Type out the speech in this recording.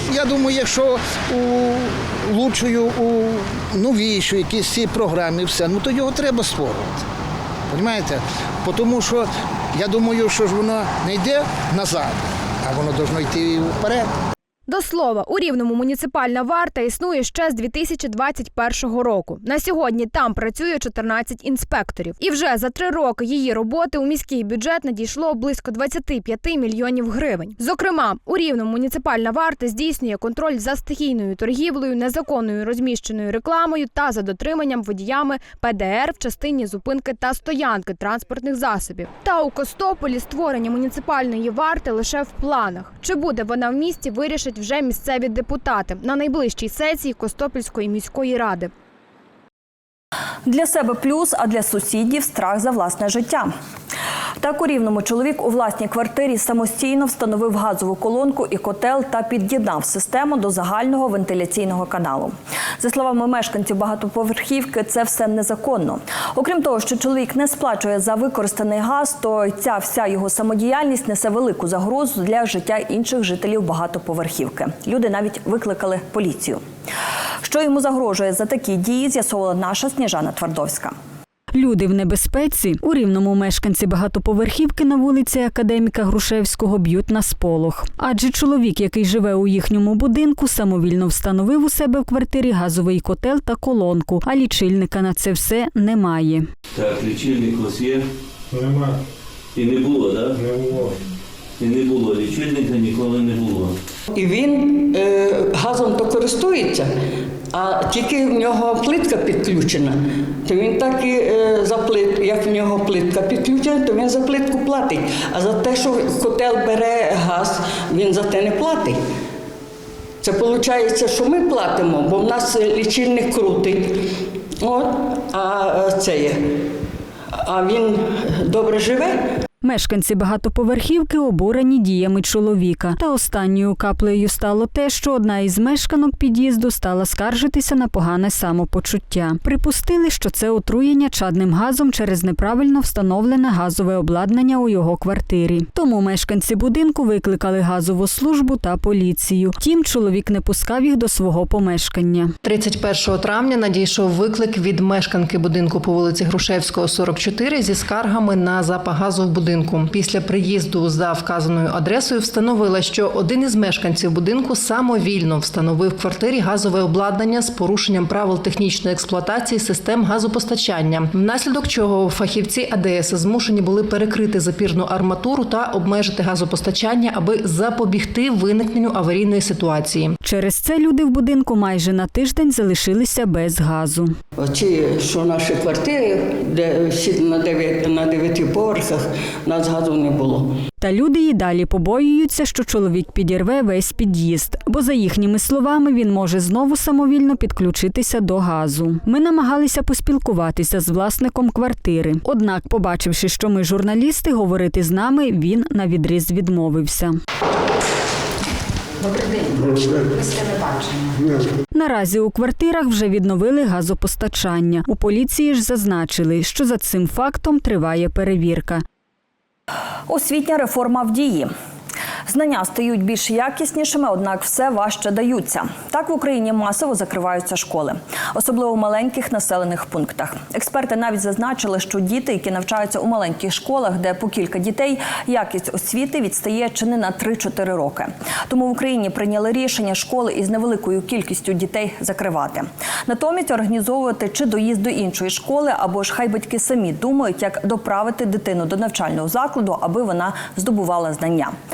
Я думаю, якщо у лучшою, у новішої якісь ці програмі, все, ну то його треба створювати. Розумієте? Тому що я думаю, що ж воно не йде назад, а воно повинно йти вперед. До слова, у Рівному муніципальна варта існує ще з 2021 року. На сьогодні там працює 14 інспекторів. І вже за три роки її роботи у міський бюджет надійшло близько 25 мільйонів гривень. Зокрема, у Рівному муніципальна варта здійснює контроль за стихійною торгівлею, незаконною розміщеною рекламою та за дотриманням водіями ПДР в частині зупинки та стоянки транспортних засобів. Та у Костополі створення муніципальної варти лише в планах. Чи буде вона в місті, вирішать вже місцеві депутати на найближчій сесії Костопільської міської ради. Для себе плюс, а для сусідів страх за власне життя. Так у рівному чоловік у власній квартирі самостійно встановив газову колонку і котел та під'єднав систему до загального вентиляційного каналу. За словами мешканців багатоповерхівки, це все незаконно. Окрім того, що чоловік не сплачує за використаний газ, то ця вся його самодіяльність несе велику загрозу для життя інших жителів багатоповерхівки. Люди навіть викликали поліцію. Що йому загрожує за такі дії, з'ясовувала наша Сніжана Твардовська. Люди в небезпеці у рівному мешканці багатоповерхівки на вулиці Академіка Грушевського б'ють на сполох. Адже чоловік, який живе у їхньому будинку, самовільно встановив у себе в квартирі газовий котел та колонку, а лічильника на це все немає. Так, лічильник у вас є? Нема. І не було, так? Не було. І не було. Лічильника ніколи не було. І він е, газом то користується, а тільки в нього плитка підключена. То він так і е, за плит, як в нього плитка підключена, то він за плитку платить. А за те, що котел бере газ, він за те не платить. Це виходить, що ми платимо, бо в нас лічильник крутить. От, а е, це є. А він добре живе. Мешканці багатоповерхівки обурені діями чоловіка. Та останньою каплею стало те, що одна із мешканок під'їзду стала скаржитися на погане самопочуття. Припустили, що це отруєння чадним газом через неправильно встановлене газове обладнання у його квартирі. Тому мешканці будинку викликали газову службу та поліцію. Втім, чоловік не пускав їх до свого помешкання. 31 травня надійшов виклик від мешканки будинку по вулиці Грушевського, 44 зі скаргами на запах газу в будинку. Після приїзду за вказаною адресою встановила, що один із мешканців будинку самовільно встановив в квартирі газове обладнання з порушенням правил технічної експлуатації систем газопостачання, внаслідок чого фахівці АДС змушені були перекрити запірну арматуру та обмежити газопостачання, аби запобігти виникненню аварійної ситуації. Через це люди в будинку майже на тиждень залишилися без газу. Оці, що наші квартири, де всі на дев'яти на дев'яти поверхах, нас газу не було. Та люди й далі побоюються, що чоловік підірве весь під'їзд, бо за їхніми словами він може знову самовільно підключитися до газу. Ми намагалися поспілкуватися з власником квартири. Однак, побачивши, що ми журналісти, говорити з нами він на відріз відмовився. Добрий день. Ми з телебачення. Наразі у квартирах вже відновили газопостачання. У поліції ж зазначили, що за цим фактом триває перевірка. Освітня реформа в дії. Знання стають більш якіснішими, однак все важче даються. Так в Україні масово закриваються школи, особливо в маленьких населених пунктах. Експерти навіть зазначили, що діти, які навчаються у маленьких школах, де по кілька дітей, якість освіти відстає чи не на 3-4 роки. Тому в Україні прийняли рішення школи із невеликою кількістю дітей закривати. Натомість організовувати чи доїзд до іншої школи, або ж хай батьки самі думають, як доправити дитину до навчального закладу, аби вона здобувала знання.